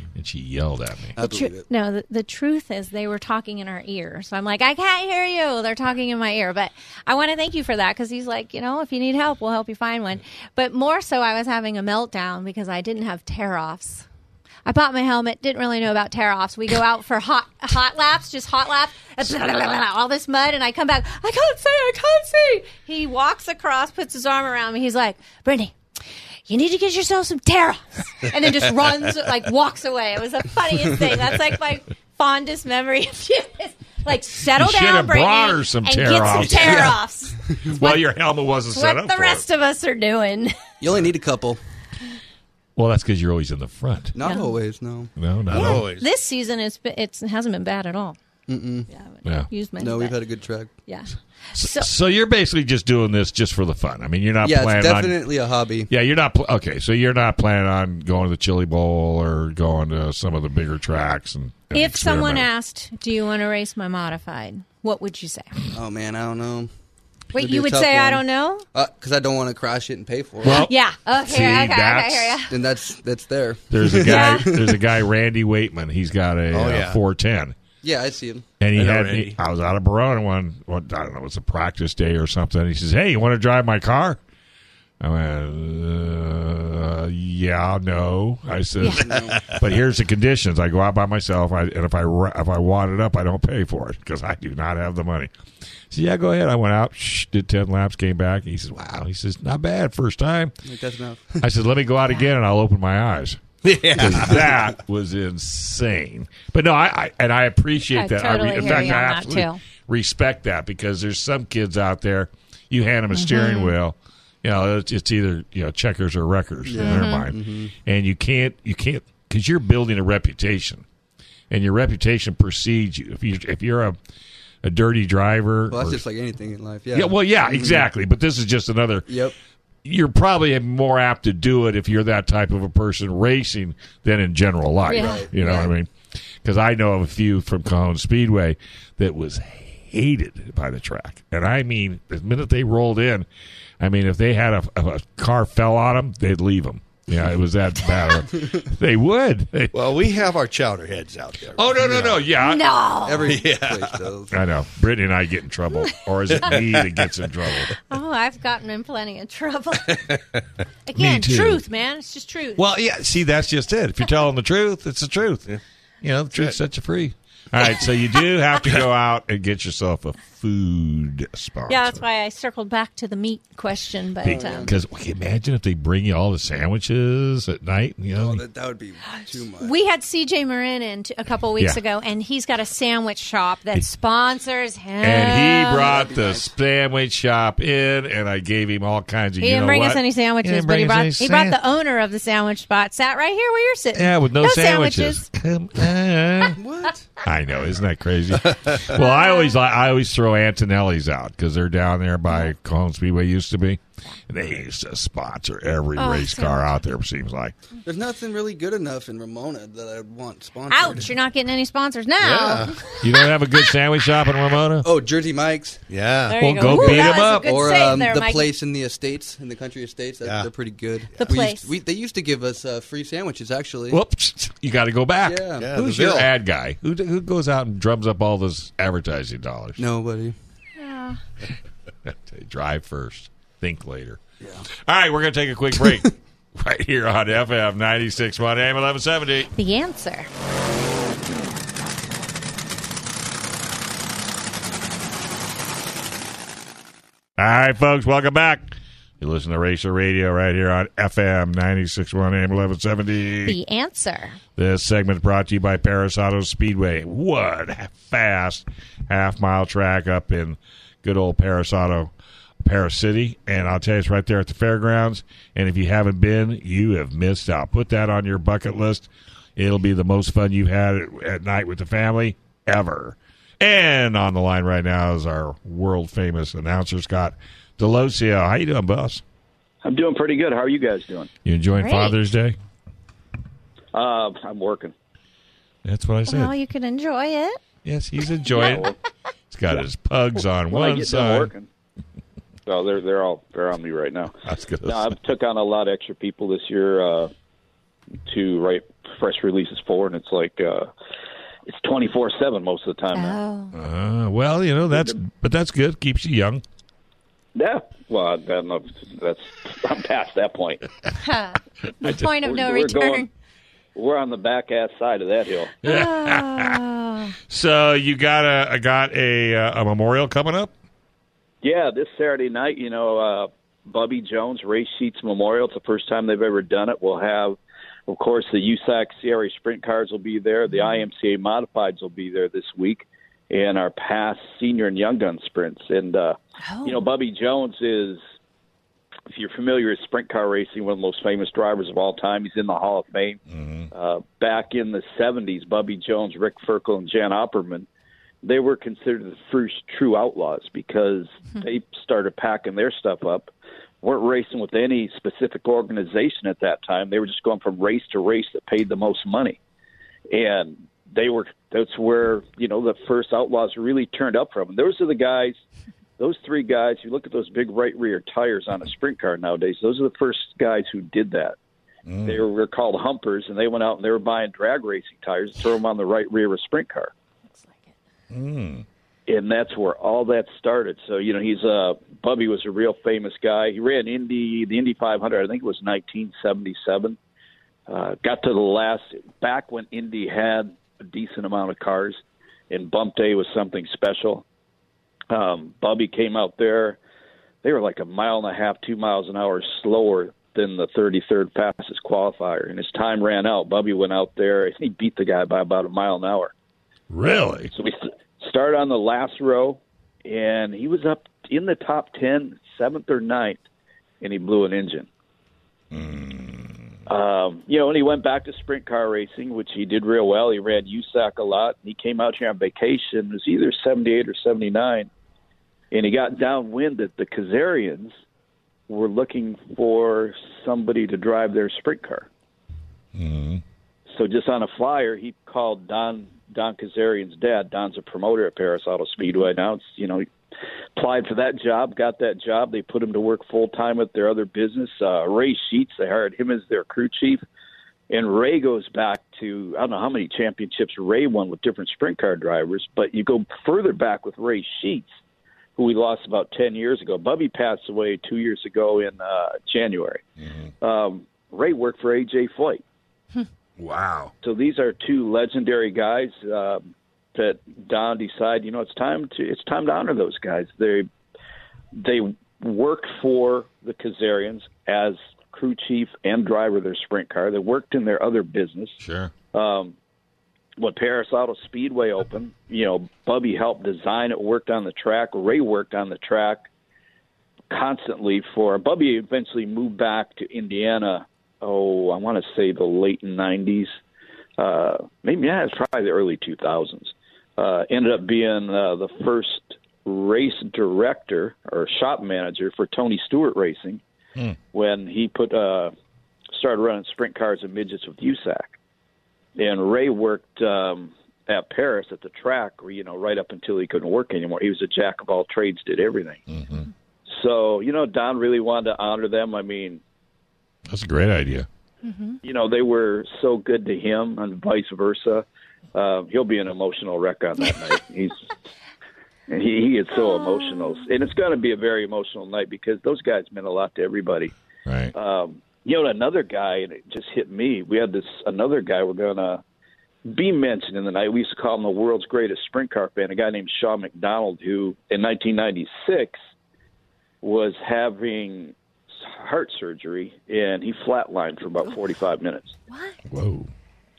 and she yelled at me. I believe Tru- it. no, the, the truth is they were talking in our ear. So I'm like, I can't hear you. They're talking in my ear. But I want to thank you for that because he's like, you know, if you need help, we'll help you find one. But more so, I was having a meltdown because I didn't have tear offs. I bought my helmet, didn't really know about tear offs. We go out for hot hot laps, just hot laps, all this mud, and I come back. I can't see, I can't see. He walks across, puts his arm around me. He's like, Brittany, you need to get yourself some tear offs. And then just runs, like walks away. It was the funniest thing. That's like my fondest memory of you. Like, settle You should down, have Brittany, brought her some and tear-offs. get some tear offs. Well, your helmet wasn't set what up the for rest it. of us are doing. You only need a couple. Well, that's because you're always in the front. Not always, no. No, not Yeah. always. Always. This season, it's been, it's, it hasn't been bad at all. Yeah. Used my No, we've had a good track. yeah. So, you're basically just doing this just for the fun. I mean, you're not Yeah, planning it's on. definitely a hobby. Yeah, you're not pl- okay. So you're not planning on going to the Chili Bowl or going to some of the bigger tracks. And, and If someone experimenting. asked, "Do you want to race my modified?" What would you say? Oh man, I don't know. Wait, be you a would tough say I one. don't know? because I don't want to crash it and pay for it. Well, Yeah. Oh, Okay. Uh, See, okay. Okay. that's- Here you. and that's that's there. There's a guy. Yeah. There's a guy, Randy Waitman. He's got a Oh, uh, yeah. 410, Yeah, I see him. and he I know had. Randy. I was out of Barona one. one- I don't know. It was a practice day or something. He says, "Hey, you want to drive my car?" I went, uh, "Yeah, no." I said, "But here's the conditions. I go out by myself, I, and if I ru- if I wad it up, I don't pay for it because I do not have the money." So yeah, go ahead. I went out, shh, did ten laps, came back. He says, "Wow." He says, "Not bad, first time." Like, that's enough. I said, "Let me go out again, and I'll open my eyes." Yeah. 'Cause that was insane. But no, I, I and I appreciate I that. I totally in hear fact, you I on that, absolutely too. respect that because there's some kids out there. You hand Mm-hmm. them a steering wheel, you know, it's, it's either you know checkers or wreckers in Mm-hmm. their mind, and you can't you can't because you're building a reputation, and your reputation precedes you. If you if you're a a dirty driver, Well, that's or- just like Mm-hmm. anything in life. Yeah. yeah, well, yeah, exactly. But this is just another Yep. you're probably more apt to do it if you're that type of a person racing than in general life. Yeah. Right, You know what I mean? Because I know of a few from Cajon Speedway that was hated by the track, and I mean, the minute they rolled in, I mean, if they had a, if a car fell on them, they'd leave them. Yeah, it was that bad. they would. They- Well, we have our chowder heads out there. oh no, no, no. Yeah, I- No. Every place does. I know. Brittany and I get in trouble, or is it me that gets in trouble? Oh, I've gotten in plenty of trouble. Again, too. truth, man. It's just truth. Well, yeah. See, that's just it. If you're telling the truth, it's the truth. You know, the truth sets you free. All right, so you do have to go out and get yourself a food sponsor. yeah, that's why I circled back to the meat question, but um, Because well, imagine if they bring you all the sandwiches at night. You know, Oh, that, that would be too much. we had CJ Marin in t- a couple weeks Yeah. ago, and he's got a sandwich shop that sponsors him. and he brought the sandwich shop in, and I gave him all kinds of. He you didn't know bring what? us any sandwiches, didn't but he bring us brought any he san- brought the owner of the sandwich spot sat right here where you're sitting. Yeah, with no, sandwiches. Come on. what? I know, isn't that crazy? well, I always li- I always throw Antonelli's out because they're down there by Cone Speedway used to be, and they used to sponsor every Oh, race so car much. out there. it Seems like There's nothing really good enough in Ramona that I'd want sponsored. Ouch! You're not getting any sponsors now. you don't have a good sandwich shop in Ramona. Oh, Jersey Mike's Yeah. There you Well, go beat that him was a up. good or save um, there, the Mike. place in the estates, in the country estates. That, Yeah. They're pretty good. The We used- place. we, they used to give us uh, free sandwiches, actually. Whoops! You got to go back. Yeah. Yeah, Who's the your bill. ad guy? Who, who goes out and drums up all those advertising dollars? Nobody. Drive first, think later. Yeah. All right, we're gonna take a quick break right here on FM 96.1 AM eleven seventy. The answer. All right, folks, welcome back. You listen to Racer Radio right here on FM 96.1 AM 1170. The answer. This segment brought to you by Paris Auto Speedway. What a fast half mile track up in good old Paris Auto, Paris City. And I'll tell you, it's right there at the fairgrounds. And if you haven't been, you have missed out. Put that on your bucket list. It'll be the most fun you've had at- at night with the family ever. And on the line right now is our world famous announcer Scott Delosio. How you doing, boss? I'm doing pretty good. How are you guys doing? You enjoying Great. Father's Day? Uh, I'm working. That's what I said. Well, Oh, you can enjoy it. Yes, he's enjoying it. He's got his pugs on When I one get done side. working. Well, they're they're all they're on me right now. I was gonna No, I say. took on a lot of extra people this year uh, to write press releases for, and it's like uh, it's twenty four seven most of the time. now. Oh, Uh, well, you know that's but that's good. Keeps you young. Yeah. Well, I don't know. if That's I'm past that point. the point of no we're return. going- We're on the back ass side of that hill. So you got a I got a uh, a memorial coming up. Yeah, this Saturday night, you know, uh, Bubby Jones Race Sheets Memorial. It's the first time they've ever done it. We'll have, of course, the USAC CRA Sprint Cars will be there. The IMCA Modifieds will be there this week, and our past senior and young gun sprints. And uh, you know, Bubby Jones is, if you're familiar with sprint car racing, one of the most famous drivers of all time. He's in the Hall of Fame. Uh, back in the '70s, Bubby Jones, Rick Ferkel, and Jan Opperman they were considered the first true outlaws because they started packing their stuff up weren't racing with any specific organization at that time they were just going from race to race that paid the most money and they were that's where you know the first outlaws really turned up from and those are the guys those three guys, you look at those big right rear tires on a sprint car nowadays, those are the first guys who did that. They were, were called humpers, and they went out and they were buying drag racing tires and threw them on the right rear of a sprint car. Looks like it. and that's where all that started. So you know, he's uh, Bubby was a real famous guy. He ran Indy the Indy 500, I think it was 1977. Uh, got to the last back when Indy had a decent amount of cars, and Bump Day was something special. Um, Bubby came out there; they were like a mile and a half, two miles an hour slower than the 33rd fastest qualifier, and his time ran out. Bubby went out there; and he beat the guy by about a mile an hour. Really? So we st- started on the last row, and he was up in the top 10, seventh or ninth, and he blew an engine. Um, you know, and he went back to sprint car racing, which he did real well. He ran USAC a lot. He came out here on vacation. It was either 78 or 79, and he got downwind that the Kazarians were looking for somebody to drive their sprint car. So just on a flyer, he called Don Don Kazarian's dad. Don's a promoter at Paris Auto Speedway. Now it's you know, he applied for that job, got that job. They put him to work full time at their other business. Uh, Ray Sheets, they hired him as their crew chief. And Ray goes back to I don't know how many championships Ray won with different sprint car drivers, but you go further back with Ray Sheets, who we lost about ten years ago. Bubby passed away two years ago in uh, January. Um, Ray worked for AJ Foyt Wow. so these are two legendary guys um, that Don decided, you know, it's time to it's time to honor those guys. They they worked for the Kazarians as crew chief and driver of their sprint car. They worked in their other business. Sure. When Paris Auto Speedway opened, you know, Bubby helped design it, worked on the track. Ray worked on the track constantly for Bubby eventually moved back to Indiana. Oh, I want to say the late 90s. Uh, maybe, yeah, it's probably the early 2000s. Uh, ended up being uh, the first race director or shop manager for Tony Stewart Racing when he put uh, started running sprint cars and midgets with USAC. And Ray worked um, at Paris at the track, where, you know, right up until he couldn't work anymore. He was a jack of all trades, did everything. So, you know, Don really wanted to honor them. I mean, That's a great idea. you know, they were so good to him and vice versa. Um, he'll be an emotional wreck on that night. He's and he, he is so emotional. And it's going to be a very emotional night because those guys meant a lot to everybody. Right. Um, you know, another guy, and it just hit me. We had this another guy we're going to be mentioned in the night. We used to call him the world's greatest sprint car fan, a guy named Shaw McDonald, who in 1996 was having heart surgery and he flatlined for about 45 minutes What? Whoa.